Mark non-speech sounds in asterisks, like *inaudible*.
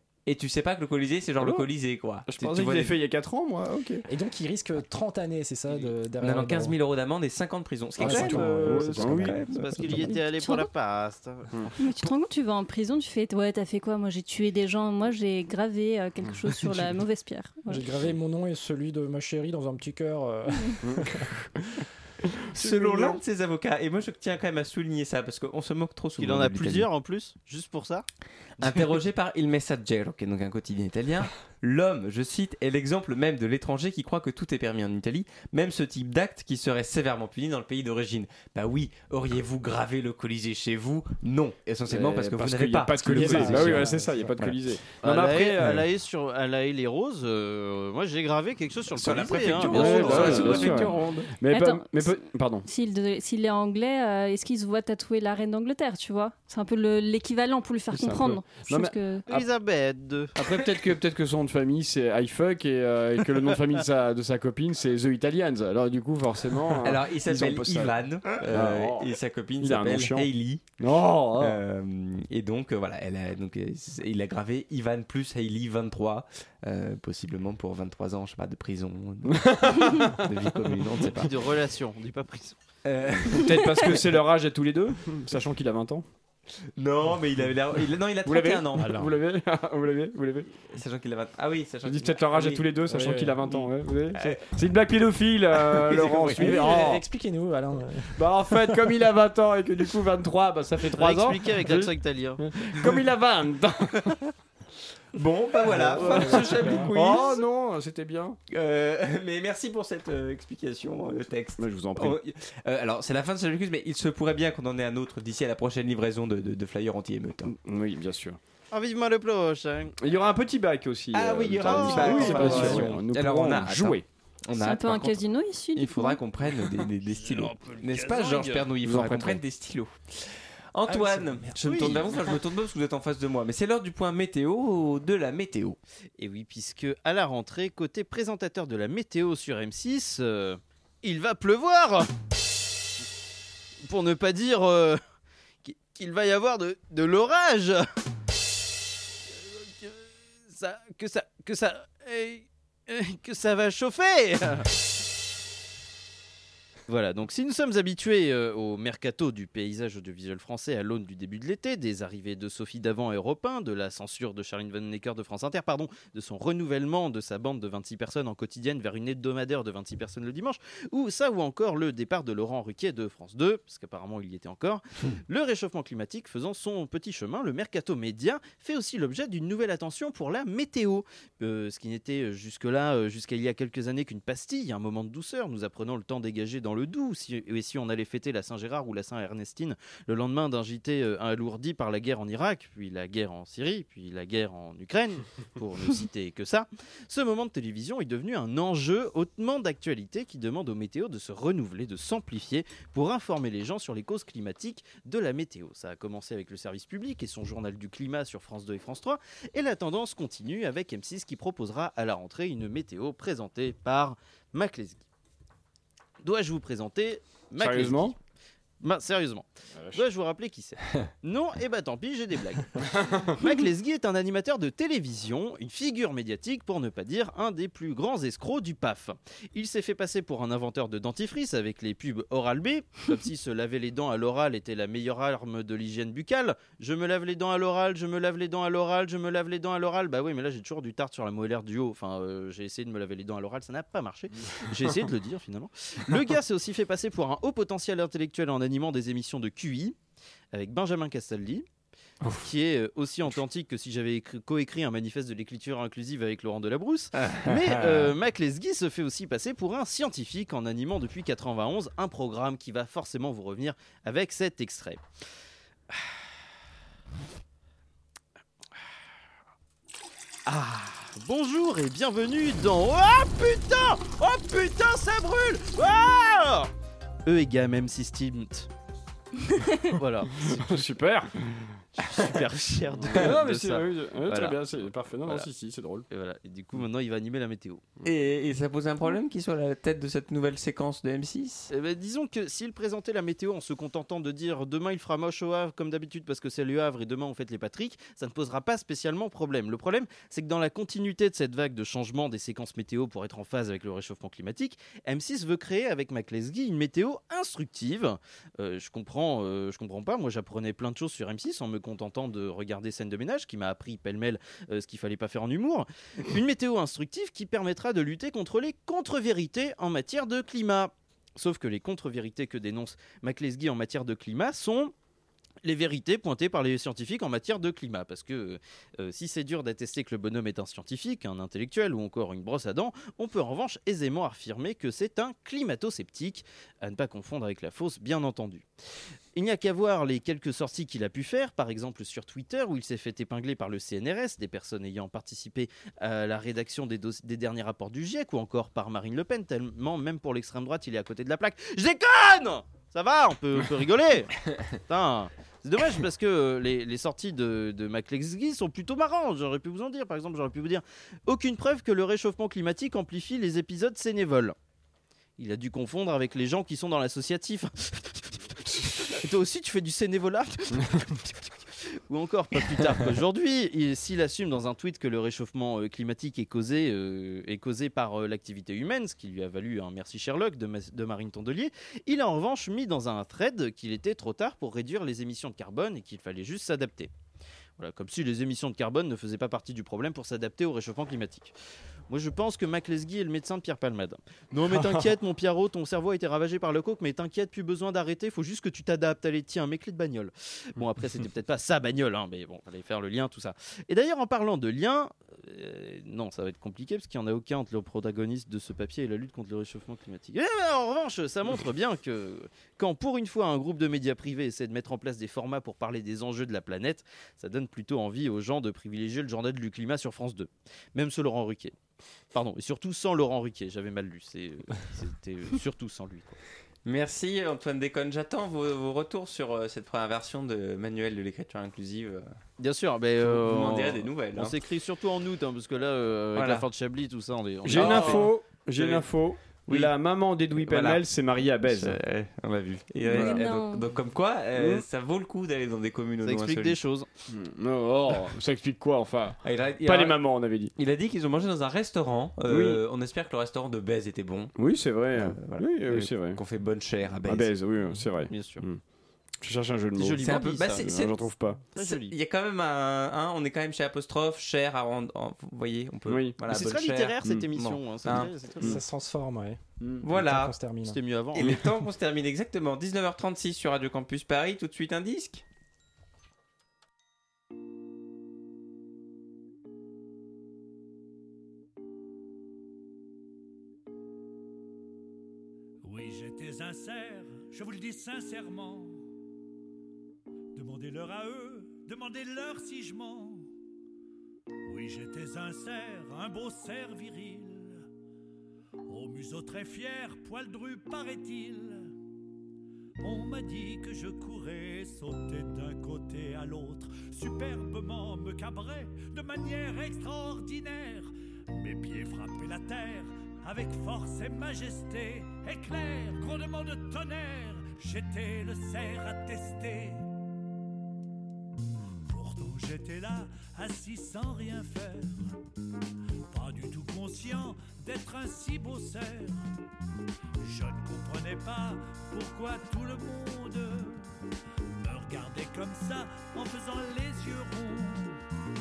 et tu sais pas que le Colisée, c'est genre le Oh. Colisée quoi. Je Tu- pensais tu qu'il vois l'ai des- fait il y a 4 ans, moi. Ok. Et donc il risque 30 années, c'est ça de, Non, derrière non, la 15 barre. 000 euros d'amende et 50 prisons. Ce qui est Ah, quand c'est même, tout. euh, Ouais, c'est quand quand même. même. C'est parce qu'il y était allé pour la paste. Mais tu te rends compte, tu vas en prison, tu fais Ouais, t'as fait quoi Moi, j'ai tué des gens. Moi, j'ai gravé euh, *laughs* quelque chose sur la mauvaise pierre. Voilà. J'ai gravé mon nom et celui de ma chérie dans un petit cœur. euh, Selon l'un de ses avocats, et moi je tiens quand même à souligner ça parce qu'on se moque trop souvent. Il en a de l'Italie. plusieurs en plus, juste pour ça. Interrogé par Il Messaggero, qui est donc un quotidien italien, l'homme, je cite, est l'exemple même de l'étranger qui croit que tout est permis en Italie, même ce type d'acte qui serait sévèrement puni dans le pays d'origine. Bah oui, auriez-vous gravé le Colisée chez vous Non, Euh, essentiellement parce que vous qu'il n'avez n'y a pas. pas de Colisée. Colisée. Bah oui, Voilà, ouais, c'est ça, il n'y a pas de voilà. Colisée. À Non, mais la après, haie- euh, à la haie sur à la haie les roses, euh, moi j'ai gravé quelque chose sur le Sur la Colisée, hein, préfecture, bien ouais, sûr. bah Sur la ouais, bien sous-préfecture. sûr. ronde. mais pas- Attends. mais peu- Pardon. S'il de- s'il est anglais, euh, est-ce qu'il se voit tatouer la reine d'Angleterre, tu vois C'est un peu le- l'équivalent pour lui faire C'est un peu- comprendre. Je Non, pense que... Elisabeth II. Après, peut-être que, peut que son nom de famille c'est I fuck et, euh, et que le nom de famille de sa, de sa copine c'est The Italians. Alors, du coup, forcément. euh, Alors il Ils s'appelle ont pas ça. Ivan, euh, Oh. et sa copine Il a un nom s'appelle chiant. Hailey. Oh, oh. Euh, et donc euh, voilà, elle a, donc, euh, c'est- il a gravé Ivan plus Hailey 23, euh, possiblement pour 23 ans, je sais pas, de prison, de, de vie commune, on ne sait pas. Puis de relation, on dit pas prison. Euh, Peut-être parce que c'est leur âge à tous les deux, sachant qu'il a 20 ans. non, mais il avait l'air- il- non, il a Vous l'avez 31 ans. Vous l'avez *laughs* Vous l'avez Vous l'avez Sachant qu'il a 20 Ah oui, Je sachant dis qu'il- peut-être leur âge oui. à tous les deux, sachant Oui, oui. qu'il a 20 ans. ouais, vous voyez Euh, C'est une blague pédophile, euh, *laughs* Oui, j'ai Laurent. compris. suivez. oui, Oh. Expliquez-nous, Alain. Bah, en fait, comme il a 20 ans et que du coup 23, bah, ça fait 3 ans. Expliqué avec je- l'accent italien. Comme il a 20 ans. *laughs* Bon, bah voilà, fin de ce chapitre quiz. Oh non, c'était bien. Euh, mais merci pour cette euh, explication, euh, texte. Mais je vous en prie. Oh, y- euh, alors, c'est la fin de ce chapitre quiz, mais il se pourrait bien qu'on en ait un autre d'ici à la prochaine livraison de, de, de flyers anti-émeute. hein. Oui, bien sûr. Ah, vivement le hein. prochain. Il y aura un petit bac aussi. euh, Ah oui, il y aura un petit bac, Oui, c'est bien pas sûr. sûr. Nous Alors, pourrons on a- jouer. On C'est un hâte, peu par un contre. casino issu du Il faudra coup. qu'on prenne des, des- des stylos. *laughs* N'est-ce pas, Georges Pernouillet Il Vous en faudra qu'on prêterez. prenne des stylos. Antoine, Ah je me tourne vers vous, enfin, je me tourne pas parce que vous êtes en face de moi, mais c'est l'heure du point météo de la météo. Et oui, puisque à la rentrée, côté présentateur de la météo sur M6, euh, il va pleuvoir Pour ne pas dire euh, qu'- qu'il va y avoir de, de l'orage Euh, que ça, que ça, euh, que ça, eh, eh, que ça va chauffer Voilà, donc si nous sommes habitués euh, au mercato du paysage audiovisuel français à l'aune du début de l'été, des arrivées de Sophie Davant et Europe 1, de la censure de Charline Van Necker de France Inter, pardon, de son renouvellement de sa bande de 26 personnes en quotidienne vers une hebdomadaire de 26 personnes le dimanche, ou ça ou encore le départ de Laurent Ruquier de France 2, parce qu'apparemment il y était encore, le réchauffement climatique faisant son petit chemin, le mercato média fait aussi l'objet d'une nouvelle attention pour la météo, Euh, ce qui n'était jusque-là, euh, jusqu'à il y a quelques années, qu'une pastille, un moment de douceur, nous apprenant le temps dégagé dans le Doubs, si, et si on allait fêter la Saint-Gérard ou la Saint-Ernestine le lendemain d'un JT euh, alourdi par la guerre en Irak, puis la guerre en Syrie, puis la guerre en Ukraine, pour ne citer que ça, ce moment de télévision est devenu un enjeu hautement d'actualité qui demande aux météos de se renouveler, de s'amplifier pour informer les gens sur les causes climatiques de la météo. Ça a commencé avec le service public et son journal du climat sur France 2 et France 3, et la tendance continue avec M6 qui proposera à la rentrée une météo présentée par Maclesguy. Dois-je vous présenter Maclesguy *laughs* Sérieusement Ben, sérieusement. Dois-je vous rappeler qui c'est Non, et bah tant pis, j'ai des blagues. Mac Lesguy est un animateur de télévision, une figure médiatique pour ne pas dire un des plus grands escrocs du PAF. Il s'est fait passer pour un inventeur de dentifrice avec les pubs Oral-B, comme si se laver les dents à l'oral était la meilleure arme de l'hygiène buccale. Je me lave les dents à l'oral, je me lave les dents à l'oral, je me lave les dents à l'oral. Bah oui, mais là j'ai toujours du tarte sur la molaire du haut. Enfin, euh, j'ai essayé de me laver les dents à l'oral, ça n'a pas marché. J'ai essayé de le dire finalement. Le gars s'est aussi fait passer pour un haut potentiel intellectuel en animant des émissions de QI avec Benjamin Castaldi. Qui est euh, aussi authentique que si j'avais écrit- coécrit un manifeste de l'écriture inclusive avec Laurent Delabrousse. Mais euh, Mac Lesguy se fait aussi passer pour un scientifique en animant depuis 91 un programme qui va forcément vous revenir avec cet extrait. Ah, bonjour et bienvenue dans. Oh putain Oh putain, ça brûle Ah E égale même si Steam. voilà. Super Super fier de, Ah non, mais de c'est- ça. oui, oui, très Voilà. bien, c'est parfait. Non, non, Voilà. si, si, c'est drôle. Et voilà. Et du coup, maintenant, il va animer la météo. Et, et ça pose un problème qu'il soit à la tête de cette nouvelle séquence de M6 Eh ben, disons que s'il présentait la météo en se contentant de dire demain il fera moche au Havre comme d'habitude parce que c'est le Havre et demain on fête les Patrick, ça ne posera pas spécialement problème. Le problème, c'est que dans la continuité de cette vague de changement des séquences météo pour être en phase avec le réchauffement climatique, M6 veut créer avec McLesguy une météo instructive. Euh, je comprends, euh, je comprends pas. Moi, j'apprenais plein de choses sur M6 en me contentant de regarder Scène de ménage, qui m'a appris pêle-mêle euh, ce qu'il fallait pas faire en humour. Une météo instructive qui permettra de lutter contre les contre-vérités en matière de climat. Sauf que les contre-vérités que dénonce McLesguy en matière de climat sont les vérités pointées par les scientifiques en matière de climat. Parce que euh, si c'est dur d'attester que le bonhomme est un scientifique, un intellectuel ou encore une brosse à dents, on peut en revanche aisément affirmer que c'est un climato-sceptique, à ne pas confondre avec la fausse, bien entendu. Il n'y a qu'à voir les quelques sorties qu'il a pu faire, par exemple sur Twitter, où il s'est fait épingler par le CNRS, des personnes ayant participé à euh, la rédaction des, dossi- des derniers rapports du GIEC, ou encore par Marine Le Pen, tellement même pour l'extrême droite, il est à côté de la plaque. Je déconne Ça va, on peut, on peut rigoler Putain. C'est dommage parce que euh, les, les sorties de, de McLexgy sont plutôt marrantes. J'aurais pu vous en dire, par exemple, j'aurais pu vous dire aucune preuve que le réchauffement climatique amplifie les épisodes sénévoles. Il a dû confondre avec les gens qui sont dans l'associatif. *laughs* Et toi aussi, tu fais du sénévolat Ou encore, pas plus tard qu'aujourd'hui, il- s'il assume dans un tweet que le réchauffement euh, climatique est causé, euh, est causé par euh, l'activité humaine, ce qui lui a valu un merci Sherlock de, Ma- de Marine Tondelier, il a en revanche mis dans un thread qu'il était trop tard pour réduire les émissions de carbone et qu'il fallait juste s'adapter. Voilà, comme si les émissions de carbone ne faisaient pas partie du problème pour s'adapter au réchauffement climatique. Moi, je pense que Mac Lesguy est le médecin de Pierre Palmade. Non, mais t'inquiète, mon Pierrot, ton cerveau a été ravagé par le coke, mais t'inquiète, plus besoin d'arrêter, faut juste que tu t'adaptes. Allez, tiens, mes clés de bagnole. Bon, après, *laughs* c'était peut-être pas sa bagnole, hein, mais bon, fallait faire le lien, tout ça. Et d'ailleurs, en parlant de lien, euh, non, ça va être compliqué, parce qu'il n'y en a aucun entre le protagoniste de ce papier et la lutte contre le réchauffement climatique. Eh ben, en revanche, ça montre bien que quand, pour une fois, un groupe de médias privés essaie de mettre en place des formats pour parler des enjeux de la planète, ça donne plutôt envie aux gens de privilégier le journal du climat sur France 2, même ce Laurent Ruquier. Pardon, et surtout sans Laurent Ruquier, j'avais mal lu, c'est, *laughs* euh, c'était euh, surtout sans lui. quoi. Merci Antoine Déconne, j'attends vos, vos retours sur euh, cette première version de manuel de l'écriture inclusive. Euh, Bien sûr, mais euh, vous m'en on- direz des nouvelles. On hein. s'écrit surtout en août, hein, parce que là, euh, avec Voilà. la fin de Chablis, tout ça, on est. on est- J'ai une Ah, info, ouais. j'ai une info. La maman d'Edoui Penmel Oh. Voilà. s'est mariée à Bèze. euh, C'est- On l'a vu. Et, Voilà. euh, Mais donc, donc comme quoi, euh, Mmh. ça vaut le coup d'aller dans des communes. Ça explique des choses. Oh, ça explique quoi enfin Pas les mamans, on avait dit. Il a dit qu'ils ont mangé dans un restaurant. Euh, On espère que le restaurant de Bèze était bon. Oui, c'est vrai. Oui, oui, Euh, Et c'est vrai. Qu'on fait bonne chère à Bèze. À Bèze, oui, oui, c'est vrai. Bien sûr. Je cherche un jeu de mots. Euh, C'est un peu- bah, c'est- c'est- J'en trouve pas. c'est- Il y a quand même un, hein, on est quand même chez apostrophe, cher à rendre, en- vous voyez, on peut. Oui. Voilà, Mais c'est bonne très chère. littéraire, cette Mm. émission, Bon. hein, c'est Hein. très- c'est très- Ça se transforme, ouais. Voilà. Tant qu'on se termine. C'était mieux avant. Et le temps qu'on se termine exactement, 19h36 sur Radio Campus Paris, tout de suite un disque. Oui, j'étais sincère, je vous le dis sincèrement. Demandez-leur à eux, demandez-leur si je mens. Oui, j'étais sincère, un beau cerf viril. Au museau très fier, poil dru, paraît-il. On m'a dit que je courais, sautais d'un côté à l'autre, superbement me cabrais de manière extraordinaire. Mes pieds frappaient la terre avec force et majesté, éclair, grondement de tonnerre, j'étais le cerf attesté. Pourtant j'étais là, assis sans rien faire, pas du tout conscient d'être un si beau cerf. Je ne comprenais pas pourquoi tout le monde me regardait comme ça en faisant les yeux ronds.